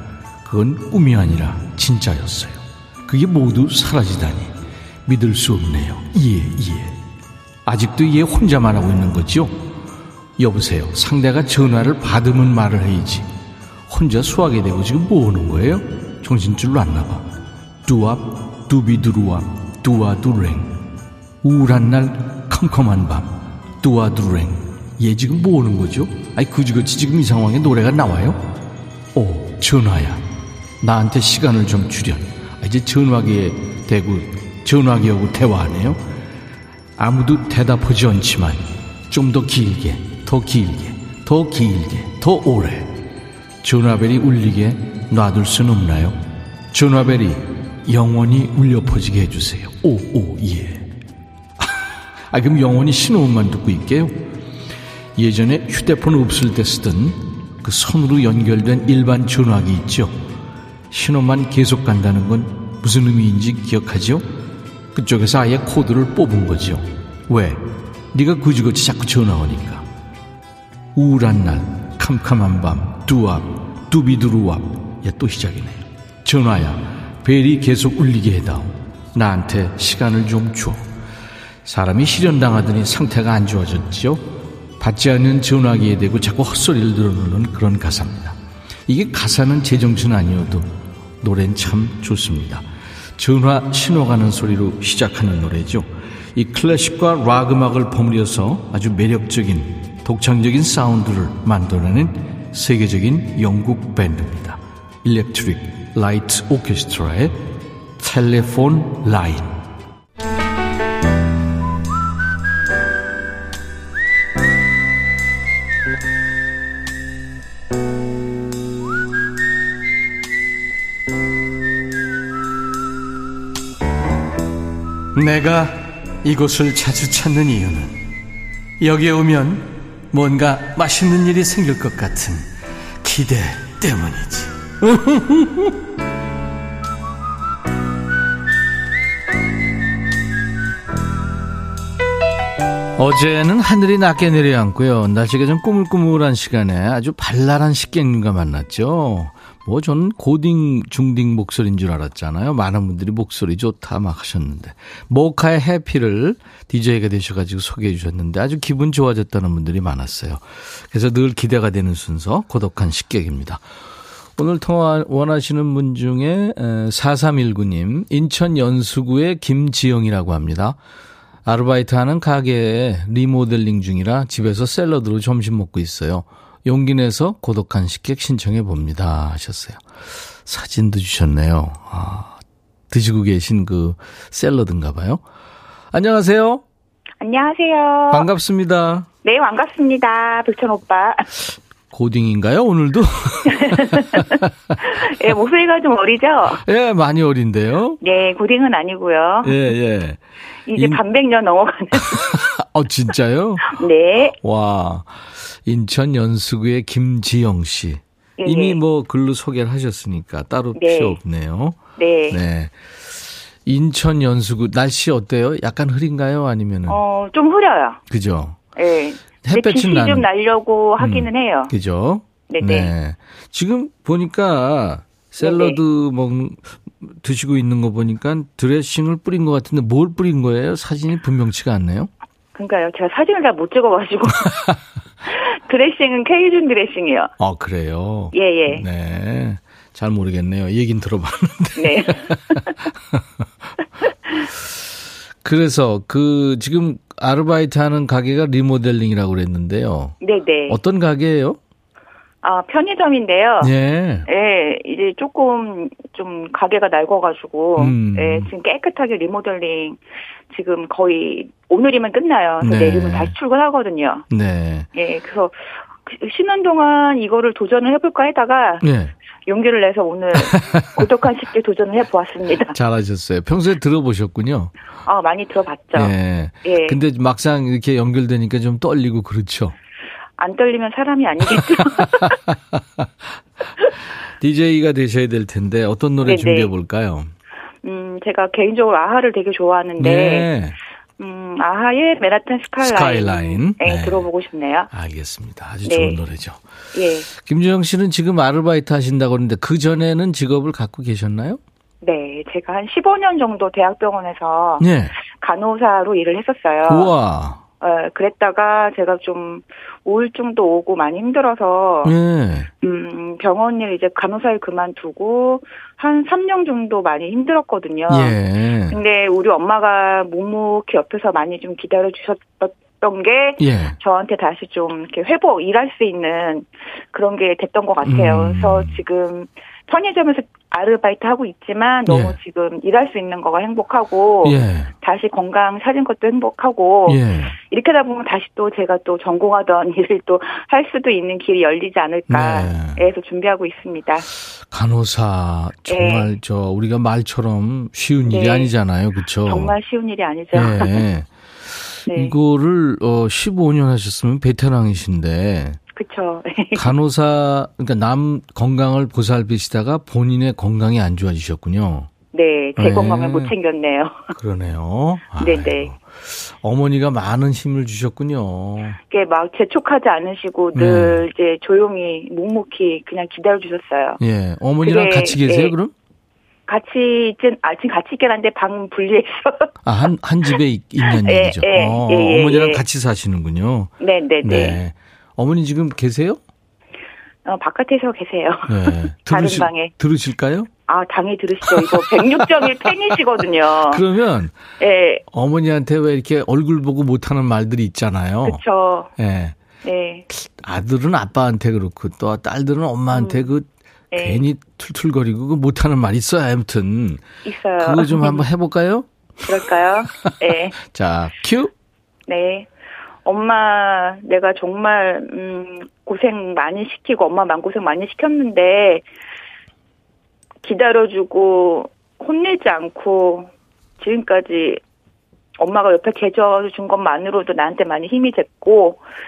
그건 꿈이 아니라 진짜였어요. 그게 모두 사라지다니 믿을 수 없네요. 예, 예. 아직도 얘 혼자만 하고 있는 거죠? 여보세요. 상대가 전화를 받으면 말을 해야지. 혼자 수하게 되고 지금 뭐 하는 거예요? 정신줄로 안 나가. 뚜압, 두비두루압, 뚜아두랭. 우울한 날, 컴컴한 밤, 뚜아두랭. 얘 지금 뭐 하는 거죠? 아니, 그지그지 지금 이 상황에 노래가 나와요? 오, 전화야. 나한테 시간을 좀 주련. 아, 이제 전화기에 대고, 전화기하고 대화하네요? 아무도 대답하지 않지만 좀 더 길게, 더 길게, 더 길게, 더 오래. 전화벨이 울리게 놔둘 순 없나요? 전화벨이 영원히 울려 퍼지게 해주세요. 오, 오, 예. 아, 그럼 영원히 신호음만 듣고 있게요? 예전에 휴대폰 없을 때 쓰던 그 손으로 연결된 일반 전화기 있죠? 신호만 계속 간다는 건 무슨 의미인지 기억하죠? 그쪽에서 아예 코드를 뽑은 거죠. 왜? 네가 그지그지 자꾸 전화 오니까. 우울한 날, 캄캄한 밤, 두압, 두비두루압. 야, 또 시작이네요. 전화야, 벨이 계속 울리게 해다오. 나한테 시간을 좀 줘. 사람이 실현당하더니 상태가 안 좋아졌죠? 받지 않는 전화기에 대고 자꾸 헛소리를 들어놓는 그런 가사입니다. 이게 가사는 제정신 아니어도 노래는 참 좋습니다. 전화 신호 가는 소리로 시작하는 노래죠. 이 클래식과 락 음악을 버무려서 아주 매력적인 독창적인 사운드를 만들어낸 세계적인 영국 밴드입니다. 일렉트릭 라이트 오케스트라의 텔레폰 라인 내가 이곳을 자주 찾는 이유는 여기에 오면 뭔가 맛있는 일이 생길 것 같은 기대 때문이지. 어제는 하늘이 낮게 내려앉고요. 날씨가 좀 꾸물꾸물한 시간에 아주 발랄한 식객님과 만났죠. 뭐 저는 고딩 중딩 목소리인 줄 알았잖아요. 많은 분들이 목소리 좋다 막 하셨는데 모카의 해피를 DJ가 되셔가지고 소개해 주셨는데 아주 기분 좋아졌다는 분들이 많았어요. 그래서 늘 기대가 되는 순서 고독한 식객입니다. 오늘 통화 원하시는 분 중에 4319님 인천 연수구의 김지영이라고 합니다. 아르바이트 하는 가게에 리모델링 중이라 집에서 샐러드로 점심 먹고 있어요. 용기 내서 고독한 식객 신청해 봅니다. 하셨어요. 사진도 주셨네요. 아, 드시고 계신 그 샐러드인가 봐요. 안녕하세요. 안녕하세요. 반갑습니다. 네, 반갑습니다. 백천 오빠. 고딩인가요, 오늘도? 예, 목소리가 좀 어리죠? 예, 많이 어린데요? 네, 고딩은 아니고요. 예, 예. 이제 인... 반백년 넘어가는. 어, 진짜요? 네. 와. 인천 연수구의 김지영 씨. 네. 이미 뭐 글로 소개를 하셨으니까 따로 네. 필요 없네요. 네. 네. 인천 연수구 날씨 어때요? 약간 흐린가요? 아니면은? 어, 좀 흐려요. 그죠? 네. 햇볕이 나. 좀 날려고 하기는 음, 해요. 그죠? 네네. 네. 지금 보니까 샐러드 먹 드시고 있는 거 보니까 드레싱을 뿌린 것 같은데 뭘 뿌린 거예요? 사진이 분명치가 않네요. 그러니까요. 제가 사진을 잘 못 찍어가지고 드레싱은 케이준 드레싱이요. 아 그래요? 예예. 예. 네. 잘 모르겠네요. 얘긴 들어봤는데. 네. 그래서 그 지금 아르바이트 하는 가게가 리모델링이라고 그랬는데요. 네네. 어떤 가게예요? 아, 편의점인데요. 예. 예, 이제 조금 좀 가게가 낡아가지고, 음. 예, 지금 깨끗하게 리모델링 지금 거의 오늘이면 끝나요. 네. 내일이면 다시 출근하거든요. 네. 예, 그래서 그 쉬는 동안 이거를 도전을 해볼까 했다가, 네. 용기를 내서 오늘 고독한 식대 도전을 해보았습니다. 잘하셨어요. 평소에 들어보셨군요. 아, 많이 들어봤죠. 예. 예. 근데 막상 이렇게 연결되니까 좀 떨리고 그렇죠. 안 떨리면 사람이 아니겠죠. DJ가 되셔야 될 텐데 어떤 노래 준비해 볼까요? 음, 제가 개인적으로 아하를 되게 좋아하는데 네. 음, 아하의 메라탄 스카이라인, 스카이라인. 네, 네. 들어보고 싶네요. 알겠습니다. 아주 네. 좋은 노래죠. 예. 김주영 씨는 지금 아르바이트 하신다고 하는데 그 전에는 직업을 갖고 계셨나요? 네, 제가 한 15년 정도 대학병원에서 네. 간호사로 일을 했었어요. 우와. 어, 그랬다가 제가 좀 우울증도 오고 많이 힘들어서 네. 음, 병원 일 이제 간호사 일 그만두고 한 3년 정도 많이 힘들었거든요. 예. 근데 우리 엄마가 묵묵히 옆에서 많이 좀 기다려 주셨던 게 예. 저한테 다시 좀 이렇게 회복 일할 수 있는 그런 게 됐던 것 같아요. 음. 그래서 지금 편의점에서 아르바이트 하고 있지만 너무 예. 지금 일할 수 있는 거가 행복하고 예. 다시 건강 찾은 것도 행복하고 예. 이렇게 하다 보면 다시 또 제가 또 전공하던 일을 또 할 수도 있는 길이 열리지 않을까 네. 해서 준비하고 있습니다. 간호사 정말 네. 저 우리가 말처럼 쉬운 일이 네. 아니잖아요, 그렇죠? 정말 쉬운 일이 아니죠. 네. 이거를 어 15년 하셨으면 베테랑이신데 그렇죠. 간호사 그러니까 남 건강을 보살피시다가 본인의 건강이 안 좋아지셨군요. 네, 제 네. 건강을 못 챙겼네요. 그러네요. 네네. 네. 어머니가 많은 힘을 주셨군요. 이게 막 재촉하지 않으시고 늘 네. 이제 조용히 묵묵히 그냥 기다려 주셨어요. 예, 어머니랑 그게, 같이 계세요, 예. 그럼? 같이 있진 아 지금 같이 있긴 한데 방 분리해서 아한 한 집에 있 는 예, 얘기죠. 예, 어, 예, 어머니랑 예. 같이 사시는군요. 네, 네, 네. 네. 어머니 지금 계세요? 어, 바깥에서 계세요. 네. 다른 들으시, 방에. 들으실까요? 아, 당연히 들으시죠. 이거 106.1 팬이시거든요. 그러면 네. 어머니한테 왜 이렇게 얼굴 보고 못하는 말들이 있잖아요. 그렇죠. 네. 네. 아들은 아빠한테 그렇고 또 딸들은 엄마한테 음. 그 네. 괜히 툴툴거리고 그 못하는 말 있어요. 아무튼 있어요. 그거 좀 한번 해볼까요? 그럴까요? 네. 자, 큐. 네. 엄마 내가 정말 음 고생 많이 시키고 엄마 마음고생 많이 시켰는데 기다려주고 혼내지 않고 지금까지 엄마가 옆에 계셔준 것만으로도 나한테 많이 힘이 됐고